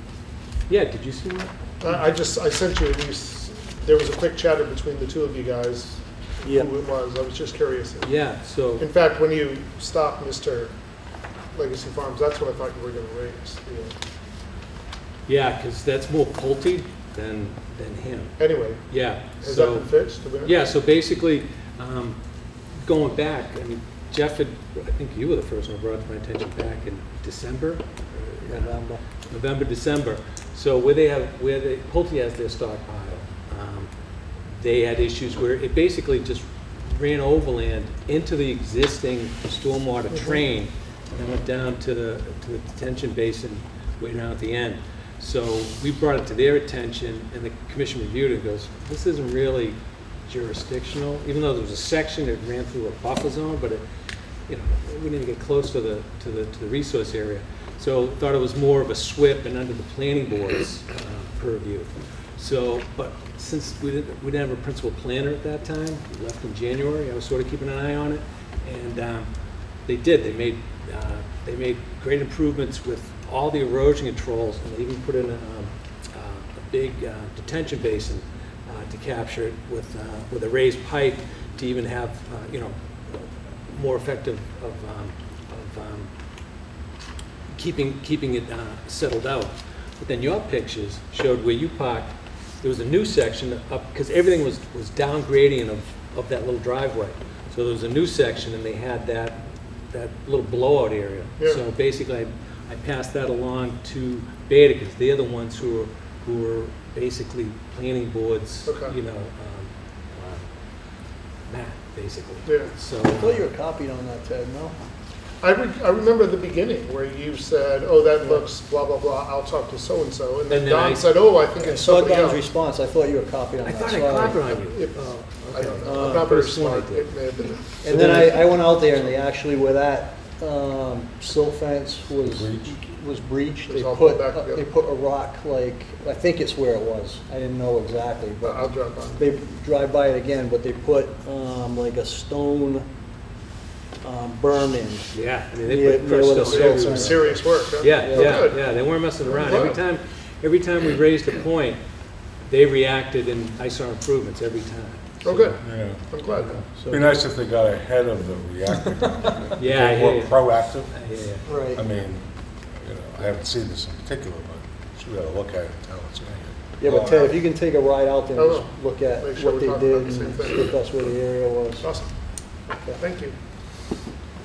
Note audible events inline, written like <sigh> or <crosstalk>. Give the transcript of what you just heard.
Yeah, did you see that? I I just, I sent you these, there was a quick chatter between the two of you guys, who Yeah. it was, I was just curious. Yeah, so. In fact, when you stopped Mr. Legacy Farms, that's what I thought you were gonna raise. the- Yeah, because that's more Pulte than, than him. Anyway, Yeah, has that so, been fixed? Have we- yeah, so basically, um, going back, I mean, Jeff had, I think you were the first one who brought it to my attention back in December? November. November, December. So where they have, where they, Pulte has their stockpile, um, they had issues where it basically just ran overland into the existing stormwater train and went down to the, to the detention basin way down at the end. So we brought it to their attention and the commission reviewed it and goes, this isn't really jurisdictional, even though there was a section that ran through a buffer zone, but it, you know, we didn't get close to the, to the, to the resource area. So thought it was more of a SWPPP and under the planning board's uh, purview. So, but since we didn't, we didn't have a principal planner at that time, we left in January, I was sort of keeping an eye on it. And um, they did, they made, uh, they made great improvements with all the erosion controls, and they even put in a, um, uh, a big uh, detention basin uh, to capture it with, with a raised pipe to even have, you know, more effective of, um, of um, keeping, keeping it settled out. But then your pictures showed where you parked, there was a new section up, because everything was, was down gradient of, of that little driveway. So there was a new section and they had that, that little blowout area. Yeah. So basically, I, I passed that along to Beta, because they're the ones who are who were basically planning boards, Okay. you know, um, uh, map, basically. Yeah. So. I thought you were copied on that, Ted, no? I, re- I remember the beginning where you said, oh, that looks blah, blah, blah, I'll talk to so-and-so. And then And then I- Don said, oh, I think I it's saw somebody Don's else. response, I thought you were copied on I that. thought I so copied on you. If- Oh, I don't know, Uh, I'm not very could've I smart, did. it may have been. And then I, I went out there and they actually, where that, um, silt fence was, Breach. was breached, It was they all put, pulled back together. they put a rock, like, I think it's where it was, I didn't know exactly, but I'll but drive by. they drive by it again, but they put, um, like a stone, um, berm in. Yeah, I mean, they yeah, put crushed with a stone They some everywhere. serious work, huh? Yeah, Oh, yeah, yeah, they weren't messing around. Every time, every time we raised a point, they reacted and I saw improvements every time. Oh, good, Yeah. I'm glad. It'd Be nice if they got ahead of the reactive. <laughs> Yeah, I More proactive. Yeah, yeah. Right. I mean, you know, I haven't seen this in particular, but we gotta look at it and tell what's going Yeah, but Ted, if you can take a ride out there and just look at sure what they did the and thing. if that's where the area was. Awesome, thank you.